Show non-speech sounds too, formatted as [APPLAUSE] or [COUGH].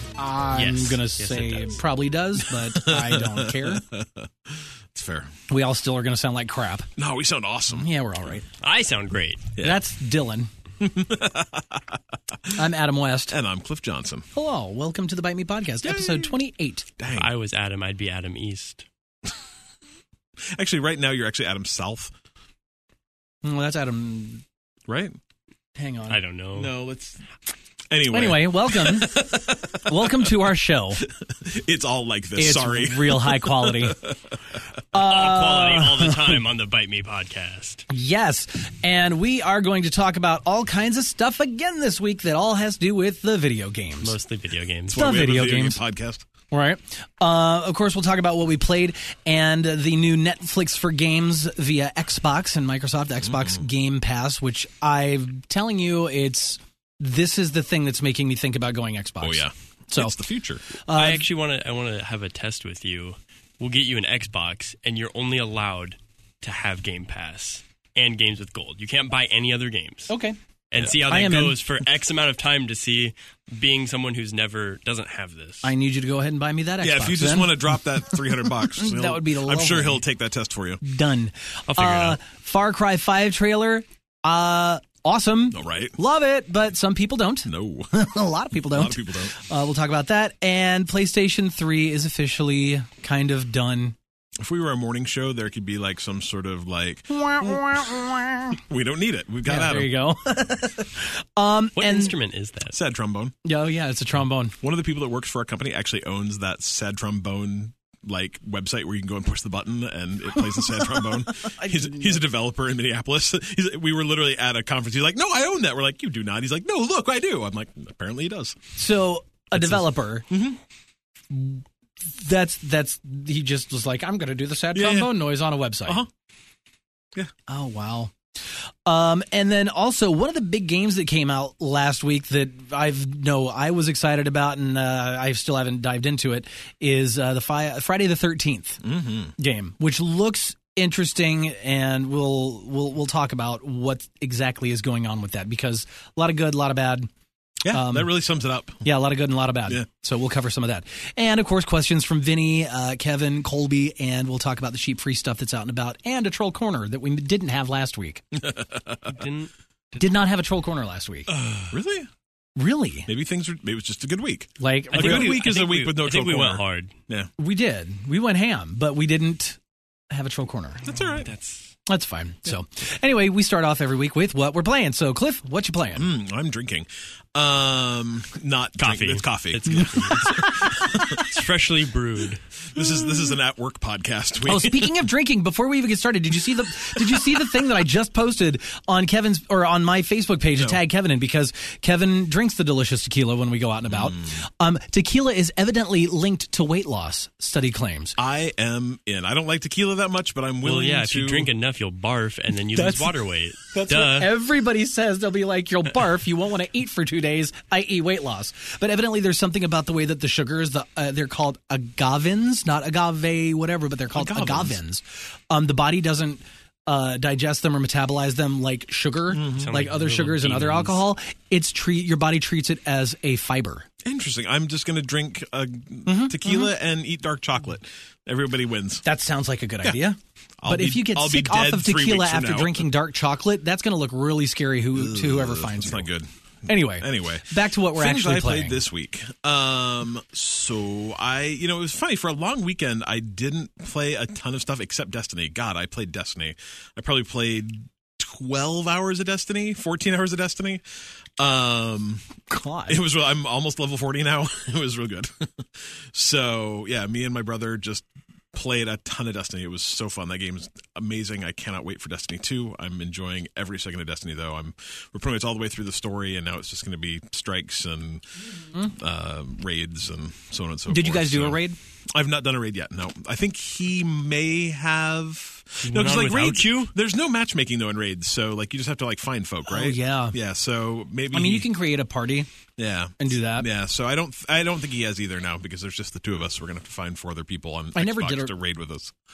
I'm Yes. gonna Yes, it say does. it probably does, [LAUGHS] but I don't care. It's fair. We all still are gonna sound like crap. No, we sound awesome. Yeah, we're all right. I sound great. That's [LAUGHS] Dylan. I'm Adam West. And I'm Cliff Johnson. Hello, welcome to the Bite Me Podcast, episode 28. Dang. I was Adam. I'd be Adam East. actually, right now you're actually Adam South, Well, that's Adam. right? Hang on. I don't know. No, let's. Anyway, Anyway, welcome. [LAUGHS] welcome to our show. it's all like this. It's Sorry. real high [LAUGHS] quality. Quality all Uh. the time on the Bite [LAUGHS] Me podcast. Yes. And we are going to talk about all kinds of stuff again this week that all has to do with the video games. Mostly video games. Well- We have a video game games. podcast. Right. Uh, of course, we'll talk about what we played and uh, the new Netflix for games via Xbox and Microsoft Xbox Mm. Game Pass, which I'm telling you, it's this is the thing that's making me think about going Xbox. Oh yeah. So- it's the future. I actually want to. I want to have a test with you. We'll get you an Xbox, and you're only allowed to have Game Pass and games with gold. You can't buy any other games. Okay. And see how I that am in. goes for X amount of time to see being someone who's never doesn't have this. I need you to go ahead and buy me that Xbox. Yeah, if you just then. want to drop that 300 bucks, he'll- [LAUGHS] That would be I'm sure lovely. he'll take that test for you. done. I'll figure it uh, out. Far Cry 5 trailer. Uh, awesome. All right. Love it, but some people don't. No. [LAUGHS] a lot of people don't. A lot of people don't. Uh, we'll talk about that. And PlayStation 3 is officially kind of done. If we were a morning show, there could be like some sort of like, we don't need it. We've got Yeah, Adam. there you go. [LAUGHS] what and- instrument is that? Sad trombone. oh, yeah, it's a trombone. One of the people that works for our company actually owns that sad trombone like website where you can go and push the button and it plays the sad trombone. He's, he's a developer in Minneapolis. [LAUGHS] He's, we were literally at a conference. He's like, no, I own that. We're like, you do not. He's like, no, look, I do. I'm like, apparently he does. So a developer. Mm-hmm. That's that's he just was like I'm going to do the sad Yeah, yeah. trombone noise on a website. Uh-huh. Yeah. Oh wow. Um, and then also one of the big games that came out last week that I've no I was excited about and uh, I still haven't dived into it is uh, the fi- Friday the 13th Mm-hmm. game, which looks interesting, and we'll we'll we'll talk about what exactly is going on with that because a lot of good, a lot of bad. Yeah, Um, that really sums it up. Yeah, a lot of good and a lot of bad. Yeah. So we'll cover some of that. And of course, questions from Vinny, uh, Kevin, Colby, and we'll talk about the sheep free stuff that's out and about and a troll corner that we didn't have last week. Didn't Did not have a troll corner last week. Really? really? Maybe things were, maybe it was just a good week. Like, I A we, think good we- week I is a think week we- with no I think we troll went corner. hard. Yeah. we did. We went ham, but we didn't have a troll corner. That's all right. That's That's fine. So anyway, we start off every week with what we're playing. So, Cliff, what you playing? Mm, I'm drinking. Um, not drink- coffee. it's coffee. It's, coffee. It's [LAUGHS] freshly brewed. this is this is an at work podcast. We, [LAUGHS] Oh, speaking of drinking, before we even get started, did you see the did you see the thing that I just posted on Kevin's or on my Facebook page to tag Kevin in because Kevin drinks the delicious tequila when we go out and about. Um, tequila is evidently linked to weight loss, study claims. I am in. I don't like tequila that much, but I'm willing Well, yeah. to If you drink enough, you'll barf, and then you [LAUGHS] That's- lose water weight. Duh. Everybody says they'll be like, you'll barf, you won't want to eat for two days, i.e., weight loss. But evidently, there's something about the way that the sugars, the, uh, they're called agavins, not agave, whatever, but they're called agavins. Um, the body doesn't uh, digest them or metabolize them like sugar, Mm-hmm. like, like other little sugars and other demons. alcohol. It's treat your body treats it as a fiber. Interesting. I'm just going to drink uh, Mm-hmm, tequila and eat dark chocolate. Everybody wins. That sounds like a good idea. I'll but be- if you get I'll be sick off dead of three tequila weeks from after now. drinking dark chocolate, that's going to look really scary who, to whoever finds It's you. not good. Anyway, Anyway, back to what we're Things actually I playing. played this week. Um, so I, you know, it was funny for a long weekend. I didn't play a ton of stuff except Destiny. God, I played Destiny. I probably played twelve hours of Destiny, fourteen hours of Destiny. Um, [LAUGHS] God. it was. real- I'm almost level forty now. [LAUGHS] It was real good. so yeah, me and my brother just played a ton of Destiny. It was so fun. That game's amazing. I cannot wait for Destiny two. I'm enjoying every second of Destiny though. I'm we're pretty much all the way through the story, and now it's just going to be strikes and uh, raids and so on and so. Mm-hmm. Did you forth. guys do a So- raid? I've not done a raid yet. No, I think he may have. You No, went because on like without raids, you? Oh, there's no matchmaking though in raids, so like you just have to like find folk, right? yeah. yeah. So maybe I mean, he- you can create a party yeah, and do that. yeah. So I don't, I don't think he has either now because there's just the two of us. We're gonna have to find four other people on I never Xbox did a- to raid with us.